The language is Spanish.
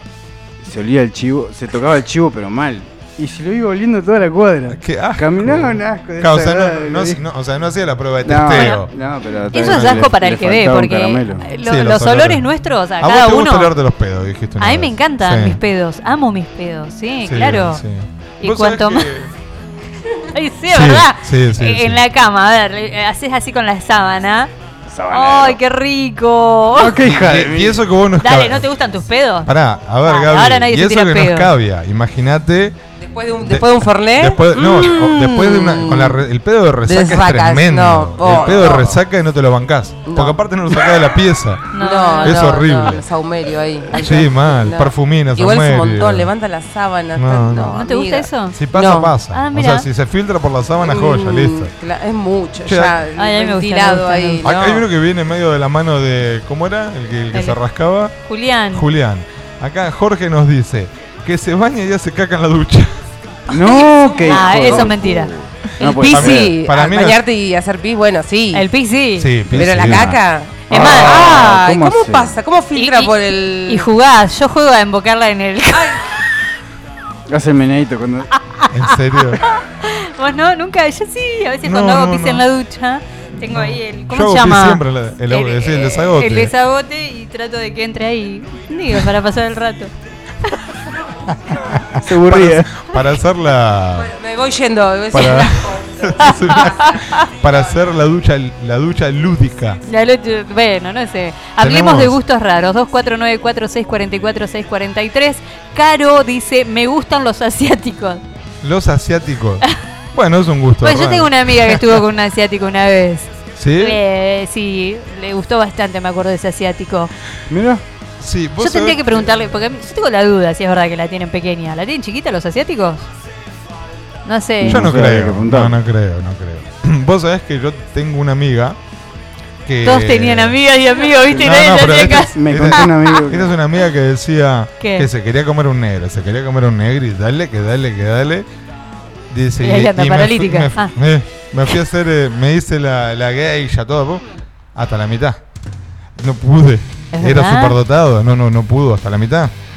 Se olía el chivo, se tocaba el chivo, pero mal. Y se lo iba oliendo toda la cuadra. Qué asco. Caminaba un asco. Claro, o, sea, desagradable, no, no- ¿viste? no- o sea, no hacía la prueba de No, testeo. no, pero Eso es asco para el que ve, porque lo- Sí, los, olores, nuestros, o sea, a cada vos te gusta uno. el olor de los pedos, dijiste. una a mí vez. me encantan Sí. mis pedos, amo mis pedos, sí, Sí, claro. sí. Y Vos cuanto sabés más. que- Ay, sí, Sí, ¿verdad? sí, sí, Eh, sí. En la cama, a ver, eh, haces así con la sábana. Sabanero. ¡Ay, qué rico! y, y eso que vos no es Oh. Dale, cab- ¿no te gustan tus pedos? Pará, a ver, Ah, Gaby. ahora nadie y se eso tira que no es pedo. cabia. Imagínate Después de un, después de un Mm. Forné. Después, no, o- después de una, con la re- el pedo de resaca Desvacas, es tremendo. no, po, el pedo no. de resaca y no te lo bancás. Porque aparte no lo sacás de la pieza. No, es no, horrible. no, el saumerio ahí. Ahí Sí, está. mal, parfumina, Igual es un saumerio. montón, levanta las sábanas. No, tanto, no. ¿No te gusta amiga. eso? Si pasa, No. pasa. Ah, o mira. sea, si se filtra por la sábana, joya, Mm, listo. cla- Es mucho, Che, Ah, ya. hay- Ay, a mí me gusta, ventilado me gusta, ahí. Acá hay no. uno que viene medio de la mano de. ¿Cómo era? El que, el que El- se rascaba. Julián. Julián. Acá Jorge nos dice que se baña y hace caca en la ducha. No, que. Ah, hijo de- eso es mentira. No, el pues, pis para mí- sí, para a- mí no es- bañarte y hacer pis, bueno, sí. El pis Sí, pis Pero la sí. caca. Es más, Ay, ¿cómo, pasa? ¿Cómo filtra Ah. Y- y- por el...? Y jugás, yo juego a invocarla en el. Hace el meneito cuando. ¿En serio? Vos no, nunca, yo sí, a veces No, cuando hago no, pis no. en la ducha, tengo ahí el. Yo ¿Cómo hago se pis llama? siempre la- el- es el eh, desagote. El desagote y trato de que entre ahí. Digo, para pasar el rato. Se aburría. Para, para hacer la. Me voy yendo. me voy Para, yendo. para hacer la ducha, la ducha lúdica. La lucha- bueno, no sé. Hablemos Tenemos- de gustos raros. 2494644643. Caro dice, me gustan los asiáticos. Los asiáticos. Bueno, es un gusto. Bueno, Pues yo raro. tengo una amiga que estuvo con un asiático una vez. ¿Sí? Eh, sí, le gustó bastante, me acuerdo de ese asiático. Mira. Sí, vos Yo tendría sabés que preguntarle, porque yo tengo la duda si es verdad que la tienen pequeña. ¿La tienen chiquita los asiáticos? No sé. Yo No no sé, hay que creo. No, preguntar. no creo, no creo. Vos sabés que yo tengo una amiga que. Todos tenían amigas y amigos, ¿viste? No, Nadie no, se pero hacía esta, caso. es- esta- esta es una amiga que decía ¿Qué? que se quería comer un negro, se quería comer un negro y dale, que dale, que dale. Dice, Y ahí anda me fu- paralítica. Me, fu- Ah. eh, me fui a hacer, eh, me hice la, la geisha, todo, po, hasta la mitad. No pude. ¿Es Era verdad? superdotado, no, no, no pudo, hasta la mitad.